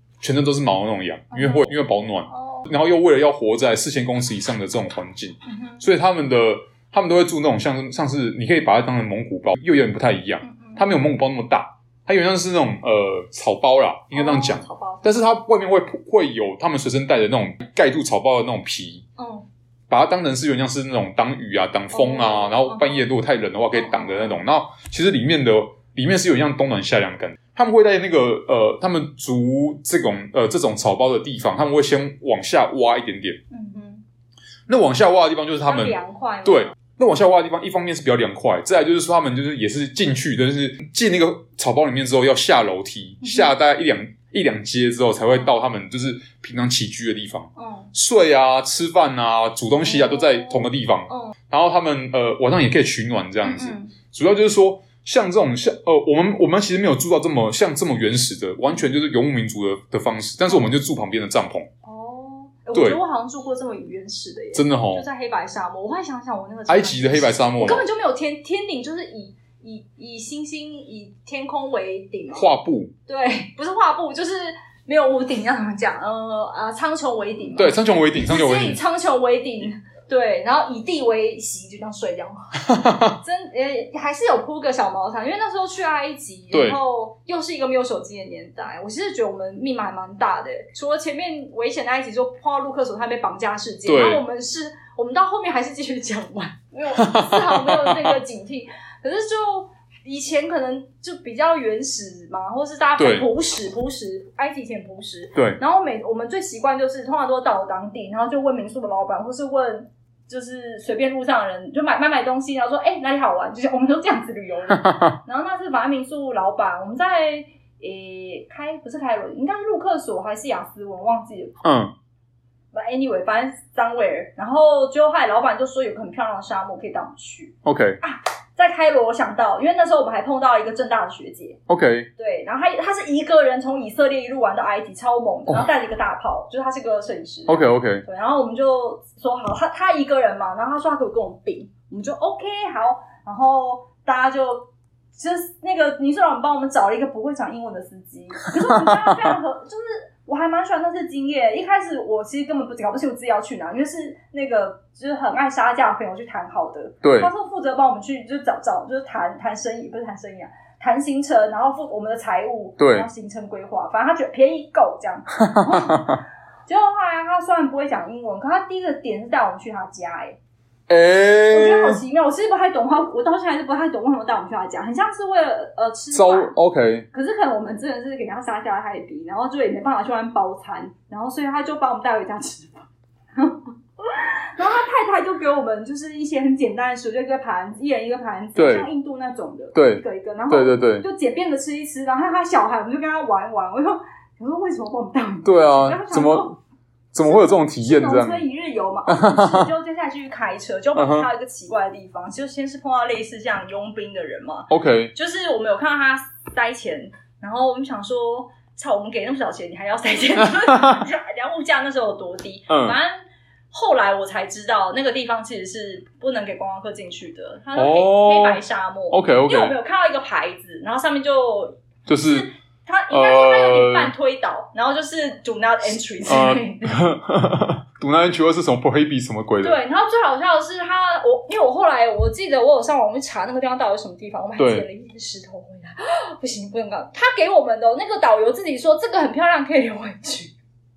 全身都是毛的那种羊，因为会因为保暖，哦，然后又为了要活在四千公尺以上的这种环境，嗯哼，所以他们的他们都会住那种像像是你可以把它当成蒙古包，又有点不太一样。嗯嗯，它没有蒙古包那么大，它有点像是那种呃草包啦，应该这样讲哦。草包，但是它外面会会有他们随身带的那种盖住草包的那种皮，嗯，把它当成是有点像是那种挡雨啊、挡风啊，哦然后半夜如果太冷的话可以挡的那种。然后其实里面的里面是有一样冬暖夏凉的感觉。他们会在那个呃，他们筑这种呃这种草包的地方，他们会先往下挖一点点。嗯哼，那往下挖的地方就是他们当凉快吗，对，那往下挖的地方，一方面是比较凉快，再来就是说他们就是也是进去，但是进那个草包里面之后要下楼梯，嗯哼下大概一两一两阶之后才会到他们就是平常起居的地方，嗯睡啊、吃饭啊、煮东西啊哦都在同个地方。嗯，然后他们呃晚上也可以取暖这这样子。嗯主要就是说，像这种像呃，我们我们其实没有住到这么像这么原始的，完全就是游牧民族的的方式，但是我们就住旁边的帐篷，哦，我对觉得我好像住过这么原始的耶，真的吼就在黑白沙漠。我还想想，我那个埃及的黑白沙漠我根本就没有天天顶，就是以以以星星以天空为顶嘛，哦画布，对，不是画布，就是没有屋顶，要怎么讲？呃啊，苍穹为顶嘛，对，苍穹为顶，苍穹为直接以顶，苍穹为顶。对，然后以地为席，就这样睡掉。真呃，还是有铺个小毛毯，因为那时候去埃及，对然后又是一个没有手机的年代，我其实觉得我们密码还蛮大的。除了前面危险的埃及之后，碰到陆克索他被绑架事件，对然后我们是，我们到后面还是继续讲完，没有丝毫没有那个警惕。可是就以前可能就比较原始嘛，或是大家对朴实朴实，埃及以前朴实，对，然后每我们最习惯就是通常都到了当地，然后就问民宿的老板，或是问就是随便路上的人，就买买买东西，然后说哎、哪里好玩，就是我们都这样子旅游。然后那次反正民宿老板，我们在诶、开不是开罗，应该是陆克索还是雅思文忘记了。嗯，反正 anyway，反正 somewhere，然后最后后来老板就说有个很漂亮的沙漠可以带我们去。 OK 在开罗，我想到，因为那时候我们还碰到一个正大的学姐， OK，对，然后她她是一个人从以色列一路玩到埃及，超猛的，然后带着一个大炮，就是她是个摄影师。 OK OK，对，然后我们就说好，他他一个人嘛，然后他说他可以跟我们并，我们就 OK 好，然后大家就。就是那个倪社长帮我们找了一个不会讲英文的司机，可是我们跟他非常合，就是 我还蛮喜欢那次经验。一开始我其实根本不搞不清楚自己要去哪，因为是那个就是很爱杀价的朋友去谈好的，对他，说负责帮我们去就是找找就是谈谈生意，不是谈生意啊，谈行程，然后负我们的财务，对然后行程规划，反正他觉得便宜够 这样。结果后来他虽然不会讲英文，可他第一个点是带我们去他家、欸，哎、我觉得好奇妙，我其实不太懂他，我到现在还是不太懂为什么带我们去他家，很像是为了呃吃招饭。 OK，可是可能我们真的是给他杀价太低，然后就也没办法去外面包餐，然后所以他就把我们带回家吃饭。 然后他太太就给我们就是一些很简单的食物，就一个盘，一人一个盘子，对像印度那种的，对一个一个，然后对对对就简便的吃一吃。然后他小孩，我们就跟他玩一玩。我就我说为什么把我们带回家？对然啊后，他怎么怎么会有这种体验这农样？嗯村一日 游嘛，哦就接下来继续开车，就碰到一个奇怪的地方，就先是碰到类似这样佣兵的人嘛， OK，就是我们有看到他塞钱，然后我们想说，操，我们给那么少钱，你还要塞 钱？ 然后物价那时候有多低？嗯反正后来我才知道，那个地方其实是不能给观光客进去的，它是黑、哦黑白沙漠。 OK 因为我们 OK，有看到一个牌子，然后上面就就是它应该说它有点半呃推倒，然后就是 do not entry 之呃类的。赌男人球是什么 prohibit 什么鬼的？对，然后最好笑的是他，我因为我后来我记得我有上网去查那个地方到底是什么地方，我们还对捡了一片石头回来。 不行，不能搞。他给我们的哦那个导游自己说这个很漂亮，可以留回去。